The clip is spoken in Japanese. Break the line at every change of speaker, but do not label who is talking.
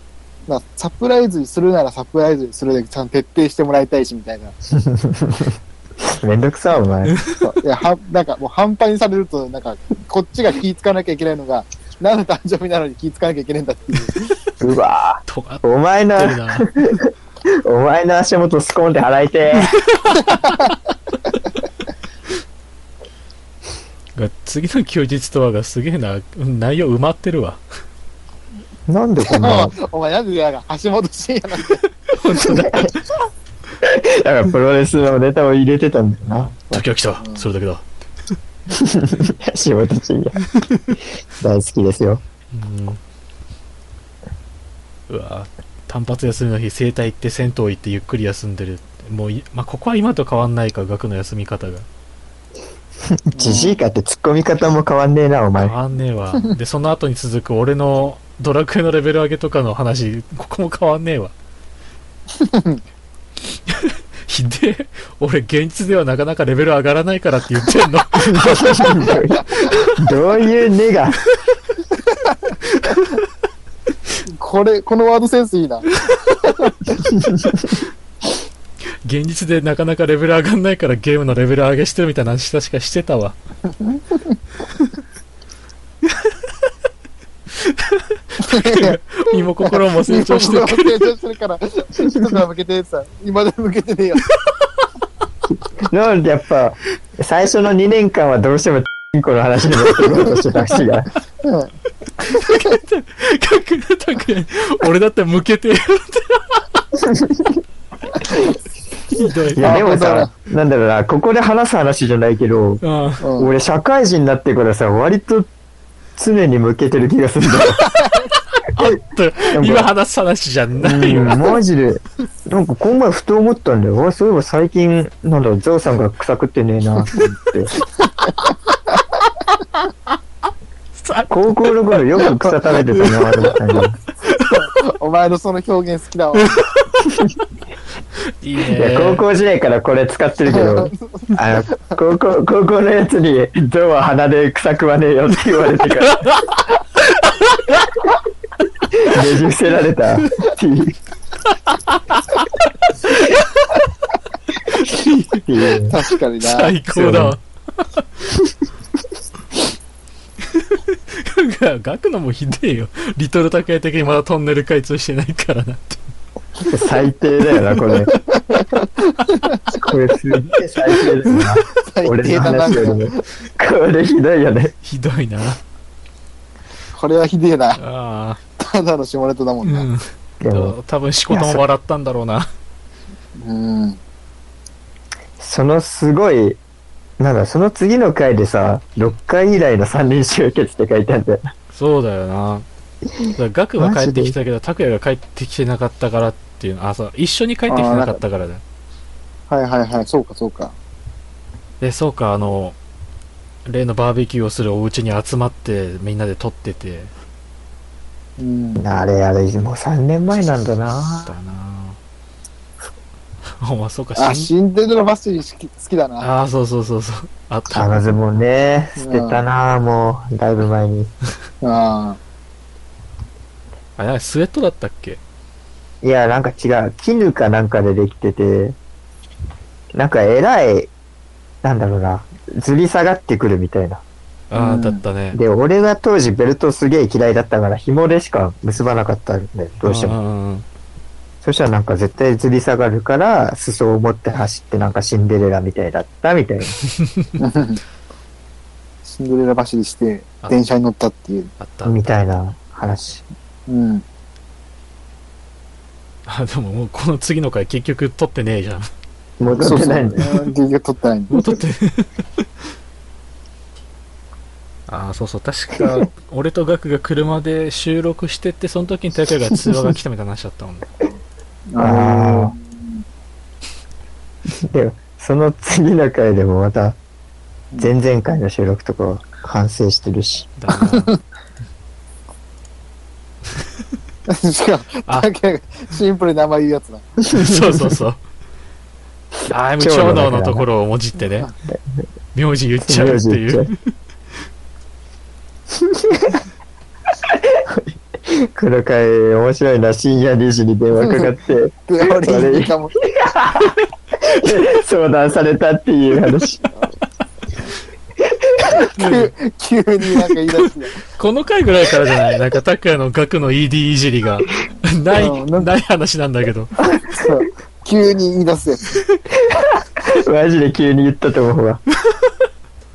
まあ、サプライズにするならサプライズにするで、ちゃんと徹底してもらいたいし、みたいな。
めんどくさ、お前。
そういや、は、なん かもう半端にされると、なんか、こっちが気ぃつかなきゃいけないのが、何の誕生日なのに気ぃつかなきゃいけないんだっていう。
うわ
尖っ
ぁ、お前の、
てるな。
お前の足元スコーンって払いて
が次の休日とはがすげえな。うん内容埋まってるわ。
ー。なんでこんな。だか
おお前なんで、なんか橋本真也なんて、
本当だ。
らプロレスのネタを入れてたんだよな。
時は来た。それだけだ。
仕事中に。大好きですよ。
うん。うわ単発休みの日、整体行って銭湯行ってゆっくり休んでる。もうい、まあ、ここは今と変わんないか、学の休み方が。
じじいかって突っ込み方も変わんねえな、お前
変。わんねえわ。で、その後に続く俺のドラクエのレベル上げとかの話、ここも変わんね えわ。ひでえ。俺、現実ではなかなかレベル上がらないからって言ってんの。
どういう根が。
これ、このワードセンスいいな。
現実でなかなかレベル上がんないからゲームのレベル上げしてるみたいな話確かしてたわ。身も心も成長してる。
る。成長してるから、人から向けてさ、今で向けてねえよ。
なんでやっぱ、最初の2年間はどうしても、チンコの話に持ってこうとしてたしが。
角田拓也俺だって向けてる って。ひどい
い。や、でも
あ
さ、なんだろうな、ここで話す話じゃないけど、
うん。
うん。
俺、社会人になってからさ、割と常に向けてる気がするんだよ。
と今話す話じゃないよ。
うん、マジで。なんか、この前ふと思ったんだよ。あそういえば最近、なんだろう、ゾウさんが臭くってねえな、って思って。
さ
高校の頃よく草食べてたな、と思ったんだよ。
お前のその表現好きだわ。
いい
いや
ね。
高校時代からこれ使ってるけど、あの、高校、高校のやつに、ゾウは鼻で臭くはねえよって言われてから。ねじ伏せられたっていう。っていう
確かにな。
最高だわ。クが、ガクのもひでえよ。リトルタクヤ的にまだトンネル開通してないからなって。
最低だよな、これ。これすげえ最低だよな。
最
俺
低
の
だな
話よりも。これひどいよね。
ひどいな。
これはひでえな。
ああ。
ただの下ネタだも
うん
な。
ん。
でも、
多分仕事も笑ったんだろうな。
うん。
そのすごい、なんだ、その次の回でさ、6回以来の3人集結って書いてあるんだよ。
そうだよな。だからガクは帰ってきたけど、タクヤが帰ってきてなかったからっていうの、あ、そう、一緒に帰ってきてなかったからだよ。
はいはいはい。そうかそうか。
で、そうか、あの、例のバーベキューをするお家に集まって、みんなで撮ってて、
うん。
あれあれ、もう3年前なんだな。
だな ぁ。お前、そうか、
あ、
死ん
シンデレラファッシリー好き好きだな。
ああ、そうそうそうそう。あった。
彼女もね、捨てたな、もう、だいぶ前に。
あ
あれ、なんかスウェットだったっけ
いや、なんか違う。絹かなんかでできてて、なんか偉い、なんだろうな、ずり下がってくるみたいな。
ああ、
うん
だったね。
で、俺は当時ベルトすげえ嫌いだったから、紐でしか結ばなかったんだよ、どうしても。
も。
そしたらなんか絶対ずり下がるから、裾を持って走ってなんかシンデレラみたいだったみたいな。
あ。シンデレラ走りして
あ、
電車に乗ったっていう。
あった。
みたいな話。
うん。
あ、 でももうこの次の回結局撮ってねえじゃん。
戻ってないんだよ。
そうそう。結局撮ってないんだ
もう撮って。ああ、そうそう。確か、俺とガクが車で収録してって、その時にタクヤが通話が来たみたいな話だったもんね。
あーでも、その次の回でもまた、前々回の収録とか反省してるし。
だな
あ。 しかも、
あ
だけシンプルに名前言うやつだ。
そうそうそう。ああ、長男のところをもじってね。名字言っちゃうっていう。
この回面白いな深夜2時に電話か かって
で、俺にかも。
相談されたっていう話
急急になんか言い出して。
この回ぐらいからじゃないなん か、拓也の額の ED いじり が、ない、
うんなんか
ない話なんだけど。
そう急に言い出すやつ。
マジで急に言ったと思うわ